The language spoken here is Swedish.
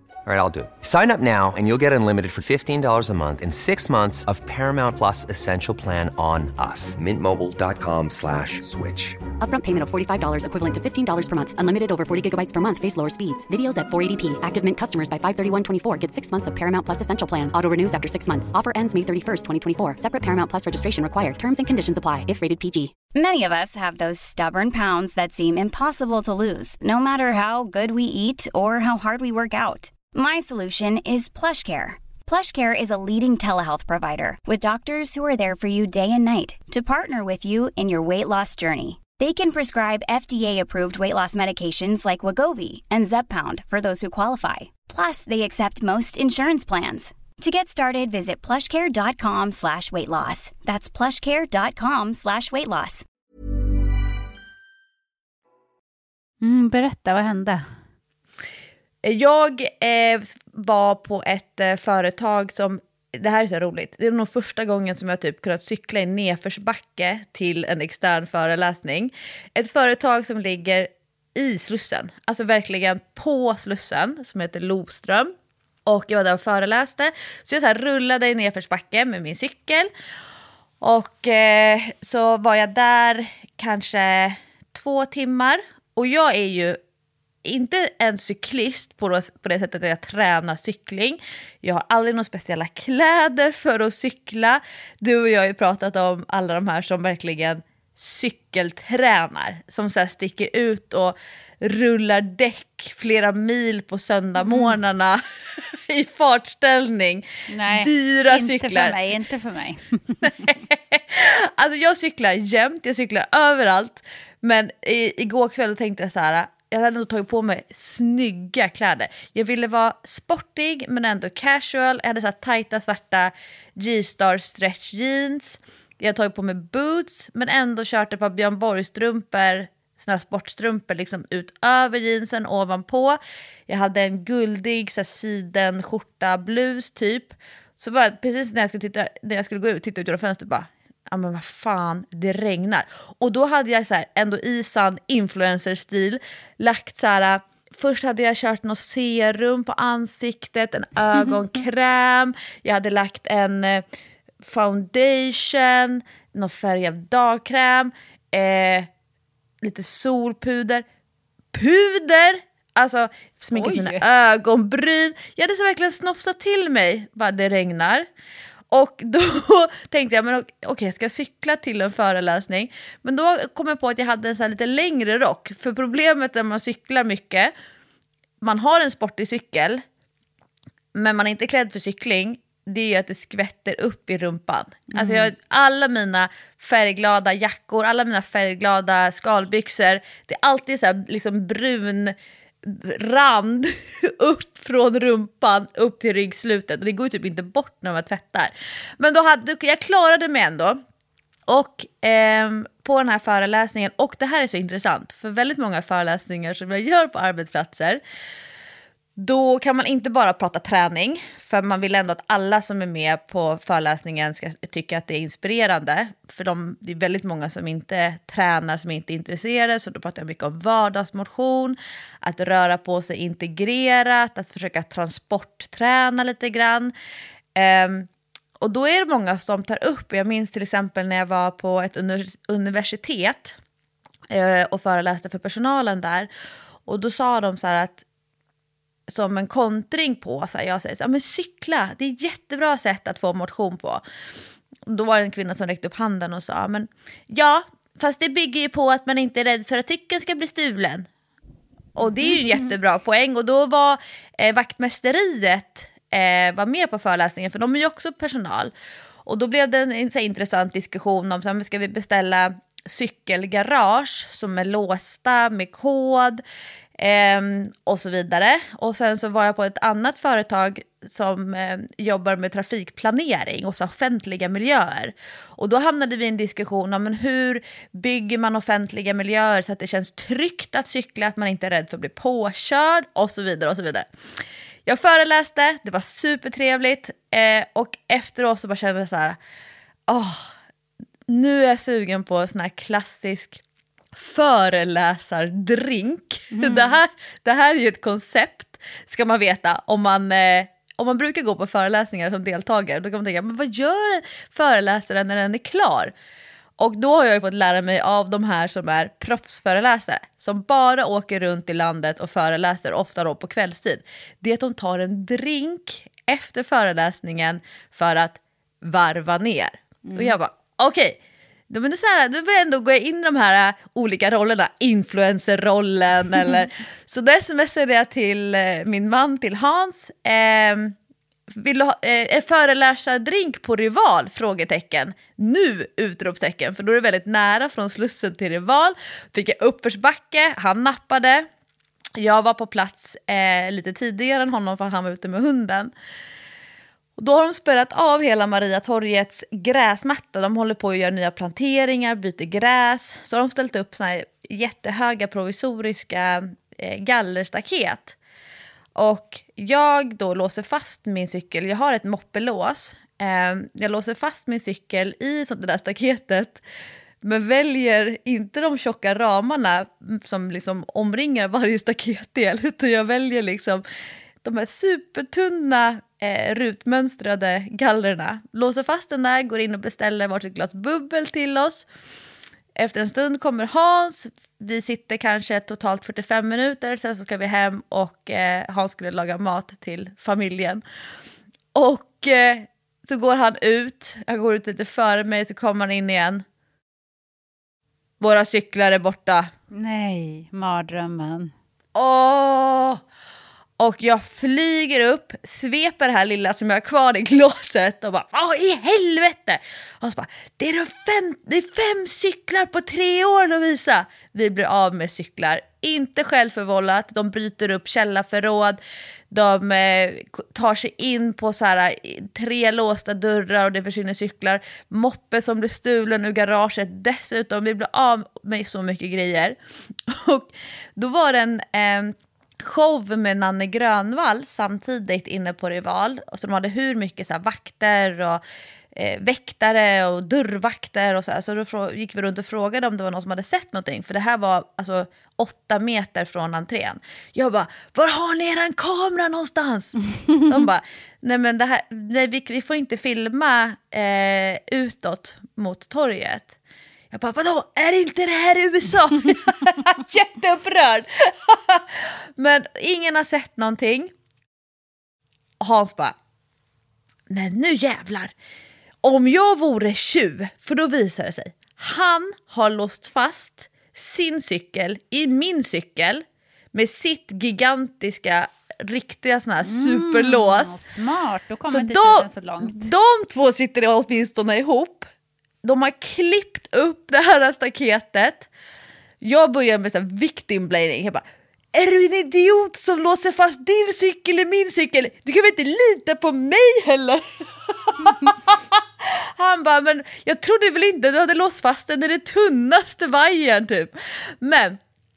All right, I'll do it. Sign up now and you'll get unlimited for $15 a month and six months of Paramount Plus Essential Plan on us. Mintmobile.com slash switch. Upfront payment of $45 equivalent to $15 per month. Unlimited over 40 gigabytes per month. Face lower speeds. Videos at 480p. Active Mint customers by 531.24 get six months of Paramount Plus Essential Plan. Auto renews after six months. Offer ends May 31st, 2024. Separate Paramount Plus registration required. Terms and conditions apply if rated PG. Many of us have those stubborn pounds that seem impossible to lose, no matter how good we eat or how hard we work out. My solution is PlushCare. PlushCare is a leading telehealth provider with doctors who are there for you day and night to partner with you in your weight loss journey. They can prescribe FDA-approved weight loss medications like Wagovi and Zepbound for those who qualify. Plus, they accept most insurance plans. To get started, visit plushcare.com slash weight loss. That's plushcare.com slash weight loss. Mm, berätta, vad hände? Jag eh, var på ett eh, företag som, det här är så roligt, det är nog första gången som jag typ kunnat cykla i nedförsbacke till en extern föreläsning. Ett företag som ligger i Slussen, alltså verkligen på Slussen, som heter Loström. Och jag var där och föreläste, så jag så här rullade i nedförsbacke med min cykel. Och eh, så var jag där kanske två timmar. Och jag är ju inte en cyklist på det, på det sättet att jag tränar cykling. Jag har aldrig några speciella kläder för att cykla. Du och jag har ju pratat om alla de här som verkligen cykeltränar. Som så sticker ut och rullar däck flera mil på söndagmorgnarna mm. i fartställning. Nej, Dyra inte cyklar. för mig, inte för mig. alltså jag cyklar jämt, jag cyklar överallt. Men i, igår kväll tänkte jag så här, jag hade ändå tagit på mig snygga kläder. Jag ville vara sportig men ändå casual. Jag hade så här tajta svarta G-star stretch jeans. Jag hade tagit på mig boots men ändå kört ett par Björn Borg-strumpor, såna här sportstrumpor liksom ut över jeansen ovanpå. Jag hade en guldig så här, siden skjorta blus typ. Så bara precis när jag skulle, titta, när jag skulle gå ut, titta ut genom fönstret bara ja men vad fan, det regnar. Och då hade jag så här, ändå i sann influencer-stil lagt så här, först hade jag kört något serum på ansiktet, en ögonkräm, jag hade lagt en eh, foundation, någon färg av dagkräm, eh, lite solpuder, puder! Alltså sminkat mina ögonbryn. Jag hade så verkligen snofsat till mig, bara det regnar. Och då tänkte jag, men okej, okay, jag ska cykla till en föreläsning. Men då kom jag på att jag hade en så lite längre rock. För problemet när man cyklar mycket, man har en sportig cykel, men man är inte klädd för cykling, det är ju att det skvätter upp i rumpan. Mm. Alltså jag, alla mina färgglada jackor, alla mina färgglada skalbyxor, det är alltid så här, liksom brun rand upp från rumpan upp till ryggslutet. Och det går ju typ inte bort när man tvättar. Men då hade, jag klarade mig ändå. Och eh, på den här föreläsningen, och det här är så intressant, för väldigt många föreläsningar som jag gör på arbetsplatser då kan man inte bara prata träning, för man vill ändå att alla som är med på föreläsningen ska tycka att det är inspirerande. För de, det är väldigt många som inte tränar, som inte är intresserade, så då pratar jag mycket om vardagsmotion, att röra på sig integrerat, att försöka transportträna lite grann. Um, och då är det många som tar upp, jag minns till exempel när jag var på ett universitet uh, och föreläste för personalen där, och då sa de så här att som en kontring på, så här, jag säger så här, men cykla, det är ett jättebra sätt att få motion på. Då var det en kvinna som räckte upp handen och sa, men ja, fast det bygger ju på att man inte är rädd för att cykeln ska bli stulen. Och det är ju en mm. jättebra poäng och då var eh, vaktmästeriet eh, var med på föreläsningen för de är ju också personal. Och då blev det en, en så intressant diskussion om så här, ska vi beställa cykelgarage som är låsta med kod eh, och så vidare. Och sen så var jag på ett annat företag som eh, jobbar med trafikplanering och så offentliga miljöer. Och då hamnade vi i en diskussion om men hur bygger man offentliga miljöer så att det känns tryggt att cykla, att man inte är rädd för att bli påkörd och så vidare och så vidare. Jag föreläste, det var supertrevligt eh, och efteråt så bara kände jag så här, åh, nu är jag sugen på en sån här klassisk föreläsardrink. Det, här, det här är ju ett koncept, ska man veta, om man, eh, om man brukar gå på föreläsningar som deltagare. Då kan man tänka, men vad gör föreläsaren när den är klar? Och då har jag ju fått lära mig av de här som är proffsföreläsare, som bara åker runt i landet och föreläser, ofta då på kvällstid. Det är att de tar en drink efter föreläsningen för att varva ner. Och jag bara, okej, men då, så här, då jag ändå gå in i de här äh, olika rollerna, influencerrollen eller... så då smsade jag till eh, min man, till Hans. Eh, vill du ha eh, föreläsardrink på Rival? Frågetecken. Nu! Utropstecken. För då är det väldigt nära från Slussen till Rival. Fick jag uppförsbacke, han nappade. Jag var på plats eh, lite tidigare än honom för han var ute med hunden. Och då har de spärrat av hela Mariatorgets gräsmatta. De håller på att göra nya planteringar, byter gräs. Så har de ställt upp såna här jättehöga provisoriska eh, gallerstaket. Och jag då låser fast min cykel, jag har ett moppelås. Eh, jag låser fast min cykel i sånt där staketet men väljer inte de tjocka ramarna mm, som liksom omringar varje staketdel utan jag väljer liksom de här supertunna eh, rutmönstrade gallerna. Låser fast den där, går in och beställer varsitt glas bubbel till oss. Efter en stund kommer Hans, vi sitter kanske totalt 45 minuter, sen så ska vi hem och eh, Hans skulle laga mat till familjen. Och eh, så går han ut, jag går ut lite före mig, så kommer han in igen. Våra cyklar är borta. Nej, mardrömmen. Åh! Och jag flyger upp, sveper det här lilla som jag har kvar i glaset och bara Vad i helvete! Och så bara det är, fem, det är fem cyklar på tre år Lovisa! Vi blir av med cyklar. Inte självförvållat, de bryter upp källarförråd, de eh, tar sig in på så här, eh, tre låsta dörrar och det försvinner cyklar. Moppe som blir stulen ur garaget dessutom. Vi blir av med så mycket grejer. Och då var det en eh, show med Nanne Grönvall samtidigt inne på Rival. Och så de hade hur mycket så här, vakter och eh, väktare och dörrvakter och så här. Så då gick vi runt och frågade om det var någon som hade sett någonting. För det här var alltså åtta meter från entrén. Jag bara, var har ni eran kamera någonstans? De bara, nej men det här, nej, vi, vi får inte filma eh, utåt mot torget. Jag bara, vadå, är inte det här USA? Jätteupprörd! Men ingen har sett någonting. Hans bara, nej nu jävlar. Om jag vore tjuv, för då visar det sig, han har låst fast sin cykel i min cykel med sitt gigantiska riktiga såna här superlås. Mm, smart, då kommer så inte de, så långt. De två sitter åtminstone ihop de har klippt upp det här staketet. Jag börjar med så här victim blaming. Jag bara, är du en idiot som låser fast din cykel i min cykel? Du kan väl inte lita på mig heller? Han bara, men jag trodde väl inte du hade låst fast den i den tunnaste vajern typ. Men